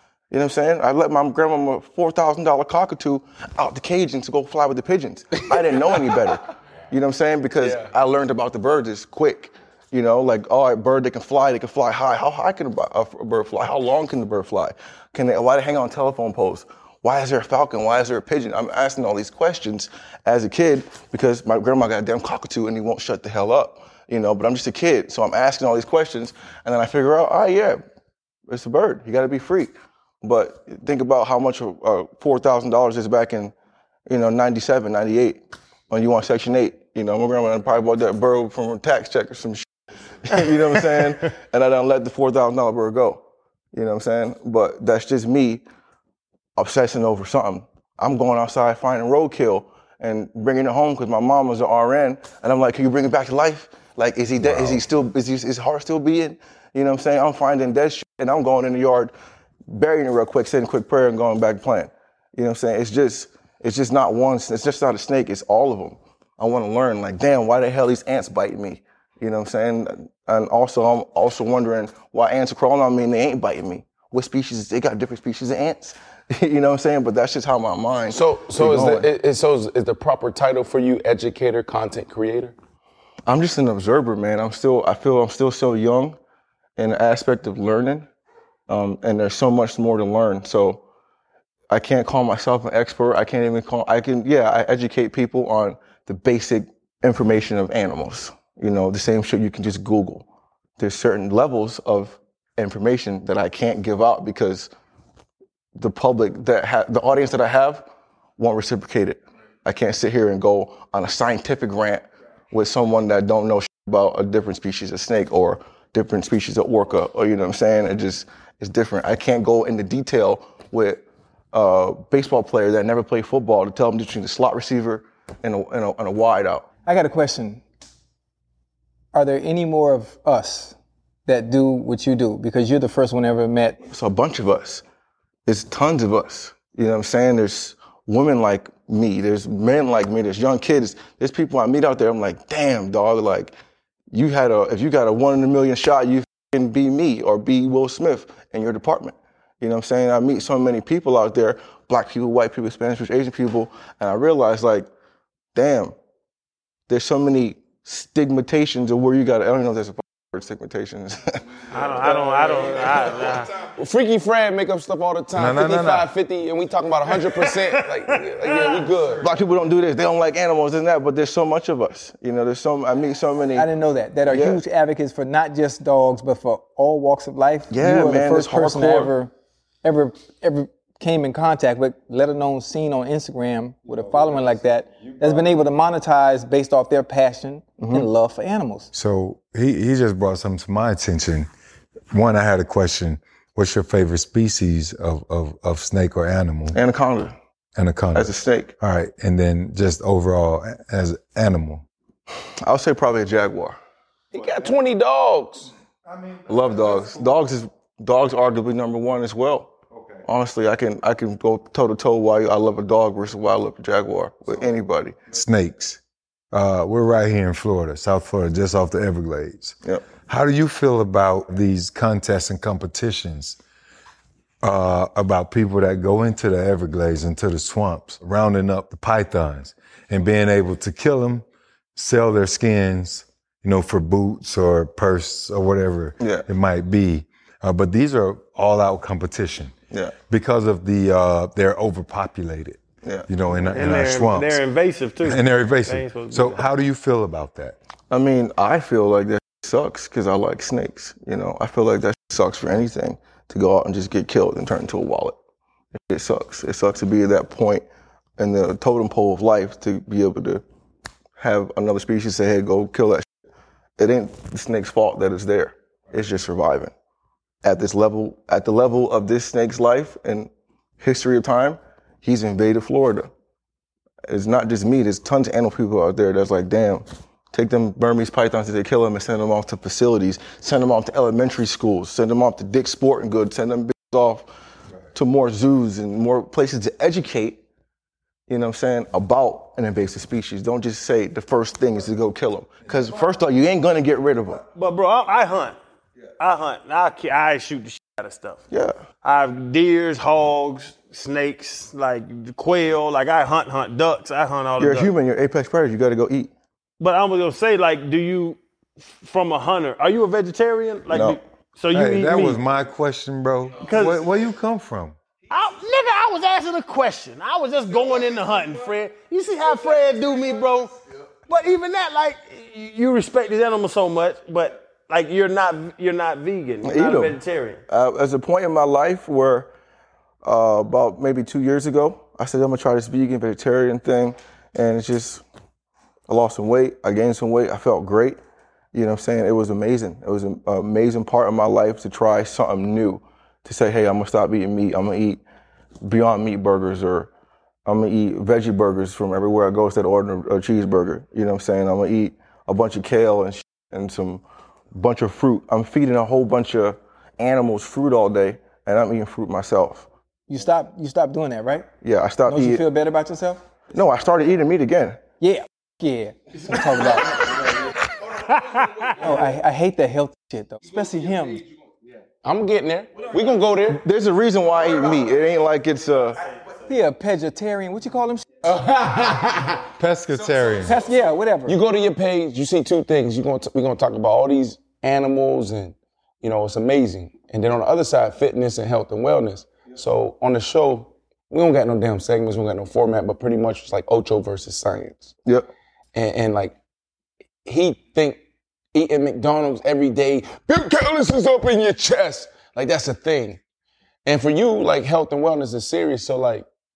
You know what I'm saying? I let my grandma a $4,000 cockatoo out the cage and to go fly with the pigeons. I didn't know any better. You know what I'm saying? Because I learned about the birds is quick. You know, like, all right, bird, they can fly, they can fly high. How high can a bi- a f- a bird fly? How long can the bird fly? Can they, why they hang on telephone poles? Why is there a falcon? Why is there a pigeon? I'm asking all these questions as a kid because my grandma got a damn cockatoo and he won't shut the hell up, you know, but I'm just a kid. So I'm asking all these questions and then I figure out, oh, yeah, it's a bird. You got to be free. But think about how much uh, $4,000 is back in, you know, 97, 98 when you want Section 8. You know, my grandma probably bought that bird from a tax check or some shit. you know what I'm saying? And I done let the $4,000 bird go. You know what I'm saying? But that's just me obsessing over something. I'm going outside finding roadkill and bringing it home because my mom was an RN, and I'm like, can you bring it back to life? Like, is he dead? Is he still? Is his, his heart still beating? You know what I'm saying? I'm finding dead shit, and I'm going in the yard, burying it real quick, saying a quick prayer, and going back playing. You know what I'm saying? It's just, it's just not one. It's just not a snake. It's all of them. I want to learn. Like, damn, why the hell these ants biting me? You know what I'm saying? And also, I'm also wondering why ants are crawling on me and they ain't biting me. What species? They got different species of ants. you know what I'm saying? But that's just how my mind. So, so be is going. the it, it- so is, is the proper title for you educator, content creator? I'm just an observer, man. I'm still. I feel I'm still so young, in the aspect of learning, um, and there's so much more to learn. So, I can't call myself an expert. I can't even call. I can. Yeah, I educate people on the basic information of animals. You know, the same shit you can just Google. There's certain levels of information that I can't give out because the public that ha- the audience that I have won't reciprocate it. I can't sit here and go on a scientific rant with someone that don't know shit about a different species of snake or different species of orca or you know what I'm saying. It just it's different. I can't go into detail with a baseball player that never played football to tell them between the slot receiver and a, and a, and a wide out. I got a question. Are there any more of us that do what you do? Because you're the first one I ever met. It's a bunch of us. It's tons of us. You know what I'm saying? There's women like me. There's men like me. There's young kids. There's people I meet out there. I'm like, damn, dog. Like, you had a if you got a one in a million shot, you can be me or be Will Smith in your department. You know what I'm saying? I meet so many people out there, black people, white people, Spanish people, Asian people, and I realize like, damn, there's so many stigmatizations of where you got. I don't know if there's a word stigmatizations. I don't. I don't. I don't. I, I, Freaky Fran make up stuff all the time. No, no, no, no. 55, 50, and we talking about 100%. like, yeah, like, yeah, we good. black people don't do this. They don't like animals and that. But there's so much of us. You know, there's so I meet so many. I didn't know that. That are Yeah. huge advocates for not just dogs, but for all walks of life. Yeah, you are man, the first it's person I hardcore. ever, ever, ever came in contact with, let alone seen on Instagram with a Oh, following like that, that's been able to monetize based off their passion Mm-hmm. and love for animals. So he, he just brought something to my attention. One, I had a question. What's your favorite species of, of, of snake or animal? Anaconda Anaconda. as a snake. All right. And then just overall a- as animal. I'll say probably a jaguar. He got 20 dogs. Love dogs. Dogs is dogs arguably number one as well. Honestly, I can I can go toe to toe why I love a dog versus why I love a jaguar with anybody. Snakes. Uh, we're right here in Florida, South Florida, just off the Everglades. Yep. How do you feel about these contests and competitions uh, about people that go into the Everglades, into the swamps, rounding up the pythons and being able to kill them, sell their skins, you know, for boots or purse or whatever Yeah. it might be? Uh, but these are all out competition Yeah. because of the uh, they're overpopulated, Yeah. you know, in, in our they're, swamps they're invasive too. and they're They ain't invasive. supposed to so be- how do you feel about that? I mean, I feel like that sucks because I like snakes. You know, I feel like that sucks for anything to go out and just get killed and turn into a wallet. It sucks. It sucks to be at that point in the totem pole of life to be able to have another species say, "Hey, go kill that." Shit. It ain't the snake's fault that it's there. It's just surviving. At this level, at the level of this snake's life and history of time, he's invaded Florida. It's not just me. There's tons of animal people out there that's like, damn, take them Burmese pythons they kill them and send them off to facilities, send them off to elementary schools, send them off to Dick's Sporting Goods, send them bitches off to more zoos and more places to educate you know what I'm saying, about an invasive species. Don't just say the first thing is to go kill them. Because first off, you ain't gonna get rid of them. But bro, I, I hunt. I hunt. And I ki- I shoot the shit out of stuff. Yeah. I have deers, hogs, snakes, like quail. Like I hunt, hunt ducks. I hunt all the You're a ducks. human, you're apex predator, you gotta go eat. But I was gonna say, like, do you from a hunter? Are you a vegetarian? Like, No. do- so you Hey, eat that meat? was my question, bro. 'Cause- Where, where you come from? I, nigga, I was asking a question. I was just going into hunting, Fred. You see how Fred do me, bro? But even that, like, y- you respect these animals so much, but like, you're not, you're not vegan. You're eat not a 'em. vegetarian. Uh, there's a point in my life where, uh, about maybe two years ago, I said, I'm gonna try this vegan vegetarian thing. And it's just, I lost some weight, I gained some weight, I felt great. You know what I'm saying? It was amazing. It was an amazing part of my life to try something new, to say, hey, I'm gonna stop eating meat, I'm gonna eat Beyond Meat burgers or I'm gonna eat veggie burgers from everywhere I go instead of ordering a cheeseburger. You know what I'm saying? I'm gonna eat a bunch of kale and sh- and some bunch of fruit. I'm feeding a whole bunch of animals fruit all day, and I'm eating fruit myself. You stop. You stop doing that, right? Yeah, I stopped Don't you eating. feel better about yourself? no, I started eating meat again. Yeah. Yeah. That's what I'm talking about. oh, I, I hate that health shit though, especially him. I'm getting there. We gonna go there. There's a reason why I eat meat. It ain't like it's uh He a vegetarian. What you call him? Shit? Pescatarian. That's yeah, whatever. You go to your page. You see two things. You gonna t- we gonna talk about all these animals and you know it's amazing. And then on the other side, fitness and health and wellness. So on the show, we don't got no damn segments. We don't got no format, but pretty much it's like Ocho versus science. yep. and, and like he think eating McDonald's every day, Bill Callis is up in your chest. Like that's a thing. And for you, like health and wellness is serious. So like